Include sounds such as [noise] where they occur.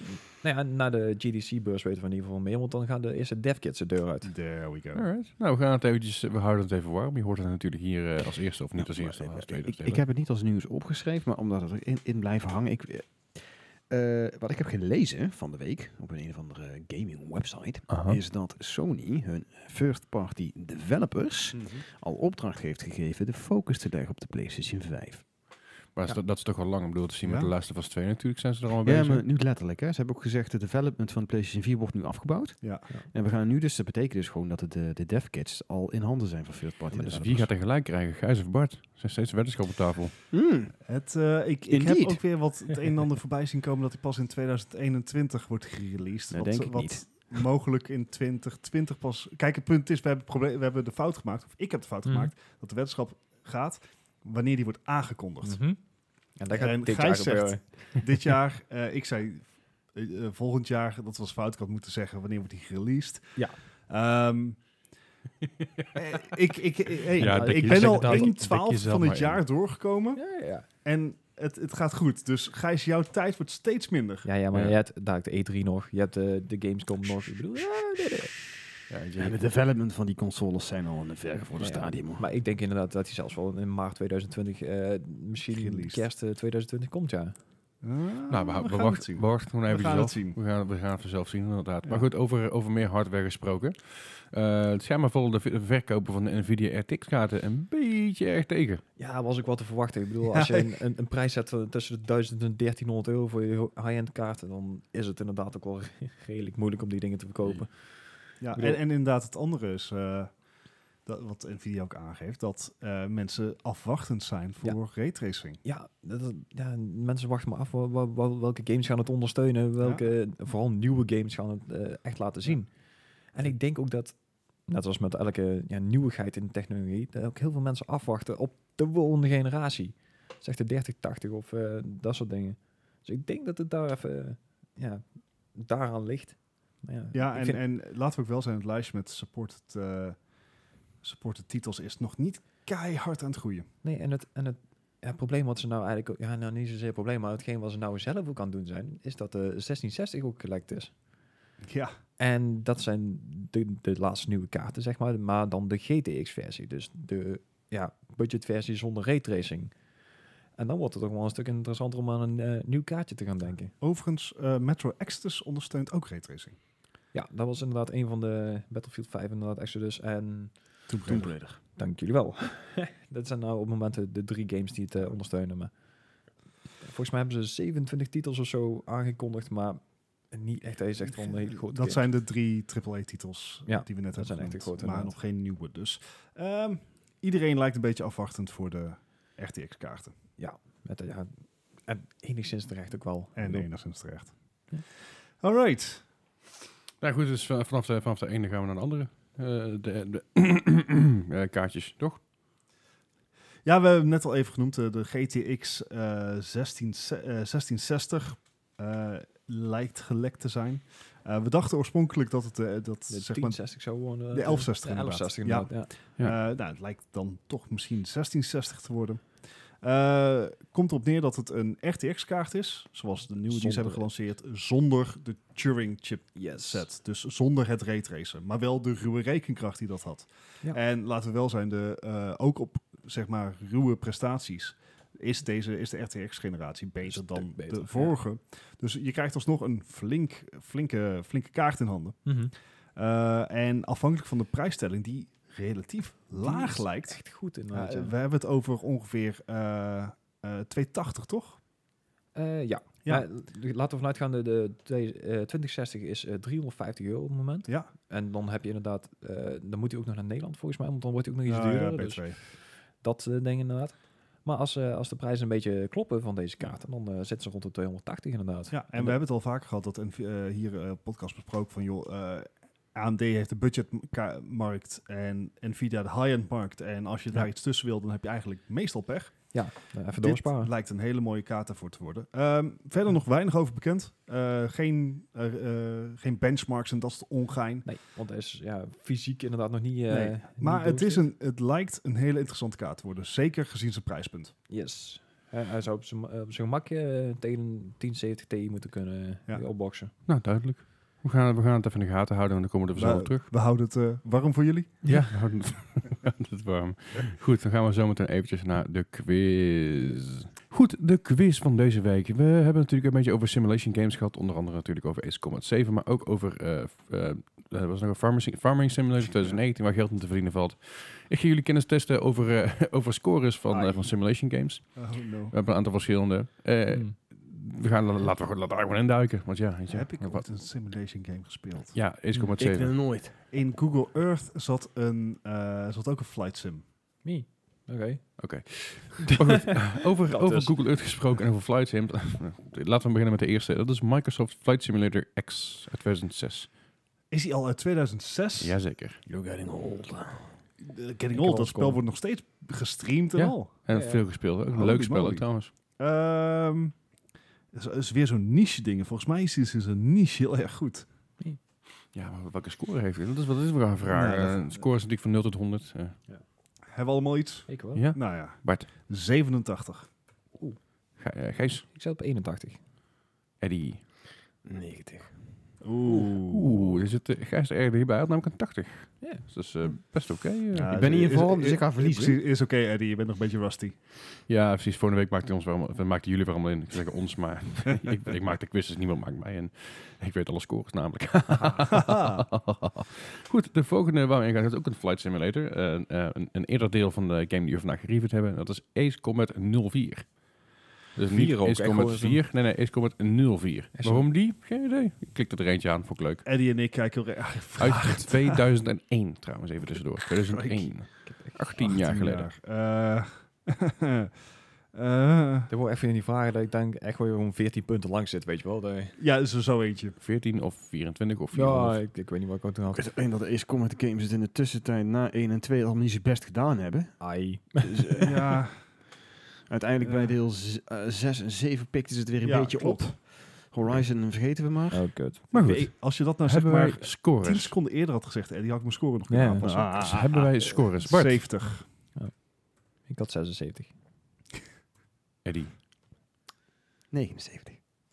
Nou ja, na de GDC-beurs weten we in ieder geval meer, want dan gaan de eerste devkits de deur uit. There we go. Alright. Nou, we gaan het eventjes, we houden het even warm. Je hoort het natuurlijk hier eh, als eerste, of niet als eerste, maar als tweede. ik, tweede. ik heb het niet als nieuws opgeschreven, maar omdat het erin in blijft hangen. Ik, eh, eh, wat ik heb gelezen van de week op een, een of andere gaming website, Aha. is dat Sony hun first-party Hm. developers Mhm. al opdracht heeft gegeven de focus te leggen op de PlayStation 5. Maar is dat, dat is toch al lang. Ik bedoel, te zien met Ja. de laatste van twee natuurlijk zijn ze er allemaal Ja, bezig. maar nu letterlijk. Hè. Ze hebben ook gezegd, de development van de PlayStation 4 wordt nu afgebouwd. Ja. Ja. En we gaan nu dus, dat betekent dus gewoon dat de, de, de dev kits al in handen zijn van first-party dus developers. wie gaat er gelijk krijgen? Gijs of Bart? Er zijn steeds weddenschappen op tafel. Hmm. Het, eh, ik ik heb Indeed. ook weer [laughs] wat het een en ander voorbij zien komen dat hij pas in 2021 wordt gereleased. Nou, wat denk ik wat niet. [laughs] mogelijk in 2020 pas... Kijk, het punt is, we hebben, het probleem- we hebben de fout gemaakt, of ik heb de fout Mhm. gemaakt, dat de wetenschap gaat wanneer die wordt aangekondigd. Mhm. Mhm. En daar gaat En dit jaar Gijs zegt- gebeuren. Dit jaar, eh, ik zei eh, eh, volgend jaar, dat was fout, ik had moeten zeggen wanneer wordt die gereleased. Ja. Ehm, eh, ik ik, eh, hey, Ja, ik dik je- ben zeg al het al, dik 1 twaalf jezelf van het maar in. jaar doorgekomen. Ja, ja. En eh, het, het gaat goed. Dus Gijs, jouw tijd wordt steeds minder. Ja, ja, maar Ja. je hebt daar de E3 nog, je hebt eh, de Gamescom nog. Ik bedoel, ja, nee, nee. Ja, je- de development van die consoles zijn al in een vergevorderd Ja, stadium. hoor. Maar ik denk inderdaad dat hij zelfs wel in maart 2020, eh, misschien Released. kerst eh, 2020 komt, ja. Nou, we, gaan we, het wachten, zien. we wachten gewoon We even gaan zelf. het zien. We gaan, we gaan het vanzelf zien, inderdaad. Ja. Maar goed, over, over meer hardware gesproken. Eh schijnbaar vallen de v- verkopen van de NVIDIA RTX-kaarten een beetje erg tegen. Ja, was ook wat te verwachten. Ik bedoel, als je een, een, een prijs zet van tussen de 1000 en 1300 euro voor je ho- high-end kaarten, dan is het inderdaad ook wel [laughs] re- redelijk moeilijk om die dingen te verkopen. Ja, bedoel- en, en inderdaad, het andere is, eh, dat, wat Nvidia ook aangeeft, dat eh, mensen afwachtend zijn voor raytracing. Ja, dat, is- ja mensen wachten maar af wel- wel- wel- welke games gaan het ondersteunen, welke, vooral nieuwe games gaan het eh, echt laten zien. En ik denk ook dat, net als met elke ja, nieuwigheid in de technologie, dat ook heel veel mensen afwachten op de volgende generatie. Zeg de 3080 of eh, dat soort dingen. Dus ik denk dat het daar even, eh, ja, daaraan ligt. Maar ja, Ja, ik en, vind- en laten we ook wel zijn, het lijstje met supported, eh, supported titels is nog niet keihard aan het groeien. Nee, en het, en het ja, probleem wat ze nou eigenlijk... ook- Ja, nou niet zozeer het probleem, maar hetgeen wat ze nou zelf ook aan het doen zijn... is dat de 1660 ook gelekt is. Ja, En dat zijn de, de laatste nieuwe kaarten, zeg maar. Maar dan de GTX-versie. Dus de ja, budgetversie zonder raytracing. En dan wordt het ook wel een stuk interessanter om aan een eh, nieuw kaartje te gaan denken. overigens, eh, Metro Exodus ondersteunt ook raytracing. Ja, dat was inderdaad een van de Battlefield 5, inderdaad, Exodus. En Tomb Tomb Raider. Raider. dank jullie wel. [laughs] dat zijn nou op het moment de, de drie games die het eh, ondersteunen. Maar volgens mij hebben ze 27 titels of zo aangekondigd, maar niet echt. Hij is echt wel een hele grote Dat game. zijn de drie AAA-titels Ja, die we net dat hebben zijn echt de genoemd, grote, maar nog inderdaad. geen nieuwe dus. Ehm, iedereen lijkt een beetje afwachtend voor de RTX-kaarten. Met, eh, ja, en enigszins terecht ook wel. Ik En bedoel, enigszins terecht. Ja. All right. Nou goed, dus van- vanaf de, vanaf de ene gaan we naar de andere. Eh, de de [clears throat] eh, kaartjes, toch? Ja, we hebben hem net al even genoemd. eh, De GTX eh 16, eh, 1660 eh, lijkt gelekt te zijn. Eh, we dachten oorspronkelijk dat het... eh, dat, De zeg maar, 1060 zo gewoon. eh, de 1160 de 1160 inderdaad. inderdaad, ja. Ja. Eh, nou, het lijkt dan toch misschien 1660 te worden. Eh, komt erop neer dat het een RTX-kaart is, zoals de nieuwe die ze Zonder- hebben gelanceerd, zonder de Turing-chip Yes. set. Dus zonder het raytracen, maar wel de ruwe rekenkracht die dat had. Ja. En laten we wel zijn, de, eh, ook op zeg maar ruwe prestaties is, deze, is de RTX-generatie beter Stuk dan beter, ja. de vorige. Dus je krijgt alsnog een flink, flinke, flinke kaart in handen. Mhm. Eh, en afhankelijk van de prijsstelling, die relatief laag Die is lijkt. Echt goed Ja, inderdaad. Eh, we ja. hebben het over ongeveer eh, eh, 280, toch? Eh, ja. Ja. Maar, eh, laten we vanuit gaan, de, de, twee- eh, 2060 is eh, 350 euro op het moment. Ja. En dan heb je inderdaad, eh, dan moet hij ook nog naar Nederland volgens mij, want dan wordt hij ook nog iets Ah, duurder. ja, dus B2. dat eh, denk ik inderdaad. Maar als, eh, als de prijzen een beetje kloppen van deze kaarten, dan eh zitten ze rond de 280 inderdaad. Ja, en we hebben het al vaker gehad dat NV- eh, hier eh, podcast besproken van joh, eh, AMD heeft de budgetmarkt en Nvidia de high-end markt. En als je daar Ja. iets tussen wil, dan heb je eigenlijk meestal pech. Ja, eh, even Dit doorsparen. lijkt een hele mooie kaart daarvoor te worden. Ehm, verder nog weinig over bekend. Eh, geen, eh, eh, geen benchmarks en dat is de ongein. Nee, want hij is ja, fysiek inderdaad nog niet... eh, Nee, niet Maar het, is doorgezet. een, het lijkt een hele interessante kaart te worden. Zeker gezien zijn prijspunt. Yes. Hij- hij zou op zijn op zijn gemak eh, tegen een 1070 Ti moeten kunnen Ja. eh, opboksen. Nou, duidelijk. We gaan, we gaan het even in de gaten houden en dan komen we er vanzelf op we, terug. we houden het eh, warm voor jullie. [laughs] Ja, we houden het- we houden het warm. Goed, dan gaan we zo meteen eventjes naar de quiz. Goed, de quiz van deze week. We hebben natuurlijk een beetje over simulation games gehad. Onder andere natuurlijk over Ace Combat 7, maar ook over eh, f- eh, er was nog een farming, farming Simulator 2019 waar geld om te verdienen valt. Ik ga jullie kennis testen over, eh, [laughs] over scores van, eh, van simulation games. Oh no. We hebben een aantal verschillende. Eh, Hmm. we gaan, laten, we, laten we daar gewoon in duiken. Want ja, weet je, Heb ik wat- ooit een simulation game gespeeld? Ja, Ace Combat Ik 7. ben nooit. In Google Earth zat, een, eh, zat ook een flight sim. Me. Oké. Maar [laughs] goed, over, Dat over dus. Google Earth gesproken en over Flight Sim. [laughs] Laten we beginnen met de eerste. Dat is Microsoft Flight Simulator X uit 2006. Is die al uit 2006? Jazeker. You're getting old. Eh, heb Getting al old, dat spel gescoord. wordt nog steeds gestreamd en Ja. al. En Ja, ja. veel gespeeld. Ook een Holy leuk spel moly. ook trouwens. Ehm, is, is weer zo'n niche ding. Volgens mij is, is een niche heel erg goed. Ja, maar welke score heeft hij? Dat is wat is we gaan vragen. Nou, dat- Eh, score is natuurlijk van 0 tot 100. Eh, Hebben we allemaal iets? Ik wel. ja? Nou ja. Bart. 87. Gij- eh, Gijs, Ik zat op 81. Eddie. 90. Oeh. Oeh, er zit eh, Gijs er erg bij. Hij had namelijk een 80. Ja. Dus dat is eh, best oké. eh. Ja, ja. ik ben niet in is- vorm, is- dus ik ga is- verliezen. Precies, is oké, Eddie. Je bent nog een beetje rusty. precies. Vorige week maakten, ons weer allemaal, of, maakten jullie weer allemaal in. Ik zeg ons, maar [laughs] ik, ik maak de quiz, dus niemand maakt mij. En ik weet alle scores namelijk. [laughs] Goed, de volgende waar we in gaan, dat is ook een flight simulator. Eh, eh, een, een eerder deel van de game die we vandaag gereviewd hebben. En dat is Ace Combat 04. Dus niet Vier ook, Ace echt Combat gewoon zo'n- 4. Nee, nee, Ace Combat 04. Is- Waarom die? Geen idee. Ik klik er eentje aan, vond ik leuk. Eddie en ik kijken heel erg. Uit 2001 trouwens, even tussendoor. 2001. 18 jaar 18 geleden. jaar. Eh, [laughs] eh, Er wordt even in die vragen dat ik denk echt wel om 14 punten lang zit, weet je wel. Dat, ja, is er zo eentje. 14 of 24 of 4. ja, ik, ik weet niet wat ik ook toen Ik had. weet alleen dat de Ace Combat Games het in de tussentijd na 1 en 2 allemaal niet zo best gedaan [laughs] hebben. Ai. Dus, eh, ja, uiteindelijk bij Ja. deel 6 en 7 pikten ze het weer een Ja, beetje klopt. op. Horizon vergeten we maar. Oh, kut. maar goed. goed. Als je dat nou zeg hebben maar wij scores? 10 seconden eerder had gezegd, Eddie, had ik mijn score nog Ah, kunnen Ja, aanpassen. nou, Ah, Dus hebben wij scores? Bart, 70. Ik had 76. Eddie. ah. [laughs] 79.